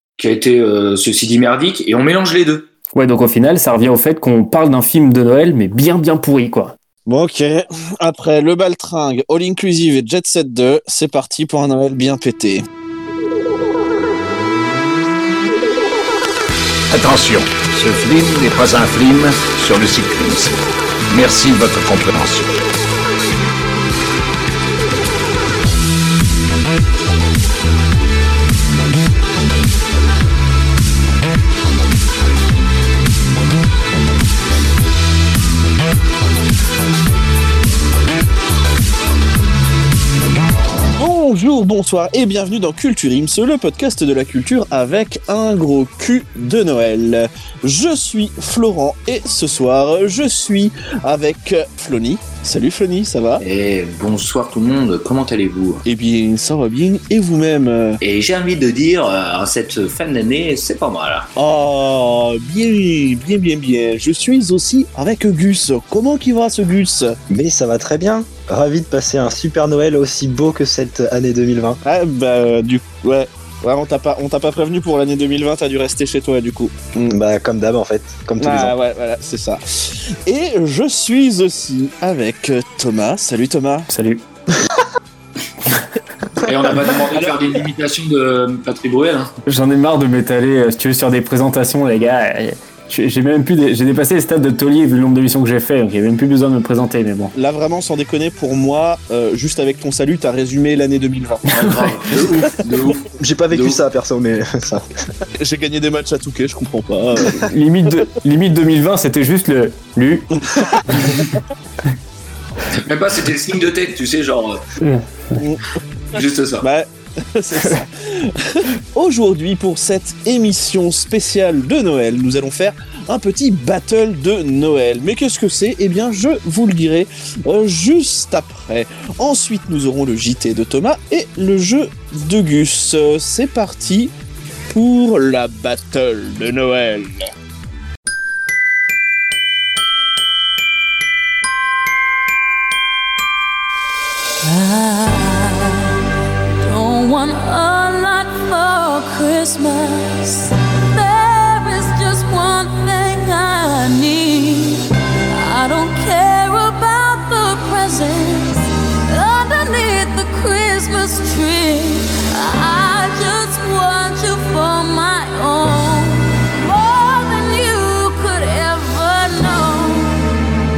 qui a été euh, ceci dit merdique, et on mélange les deux. Ouais, donc au final, ça revient au fait qu'on parle d'un film de Noël, mais bien, bien pourri, quoi. Bon, ok. Après le baltringue, All Inclusive et Jet Set 2, c'est parti pour un Noël bien pété. Attention, ce film n'est pas un film sur le cyclisme. Merci de votre compréhension. Bonjour, bonsoir et bienvenue dans Culture Ims, le podcast de la culture avec un gros cul de Noël. Je suis Florent et ce soir, je suis avec Flony. Salut Flony, ça va Et Eh, bonsoir tout le monde, comment allez-vous Eh bien, ça va bien. Et vous-même euh Et j'ai envie de dire, euh, en cette fin d'année, c'est pas mal. Oh, bien, bien, bien, bien. Je suis aussi avec Gus. Comment qu'il va ce Gus Mais ça va très bien. Ravi de passer un super Noël aussi beau que cette année 2020. Ah bah du coup, ouais. Ouais, on t'a pas, on t'a pas prévenu pour l'année 2020, t'as dû rester chez toi du coup. Bah comme d'hab en fait, comme tous les Ah ans. ouais, voilà, c'est ça. Et je suis aussi avec euh, Thomas. Salut Thomas. Salut. Et on n'a pas demandé de faire des limitations de Patrick Bruel. hein. J'en ai marre de m'étaler, euh, si tu veux, sur des présentations, les gars. Euh, J'ai j'ai même plus, des- j'ai dépassé les stades de Tolier vu le nombre d'émissions que j'ai fait, donc j'ai même plus besoin de me présenter, mais bon. Là vraiment, sans déconner, pour moi, euh, juste avec ton salut, t'as résumé l'année 2020. Ouais, grave, de ouf, de ouf. J'ai pas vécu De ouf. ça perso, mais ça. J'ai gagné des matchs à Touquet, je comprends pas. Euh, Limite, de- limite 2020, c'était juste le lu. Même pas, c'était le signe de tête, tu sais, genre. euh, Juste ça. bah, c'est ça. Aujourd'hui, pour cette émission spéciale de Noël, nous allons faire un petit battle de Noël. Mais qu'est-ce que c'est Eh bien, je vous le dirai euh, juste après. Ensuite, nous aurons le JT de Thomas et le jeu de Gus. Euh, C'est parti pour la battle de Noël. Don't want a lot for Christmas. There is just one thing I need. I don't care about the presents underneath the Christmas tree. I just want you for my own, more than you could ever know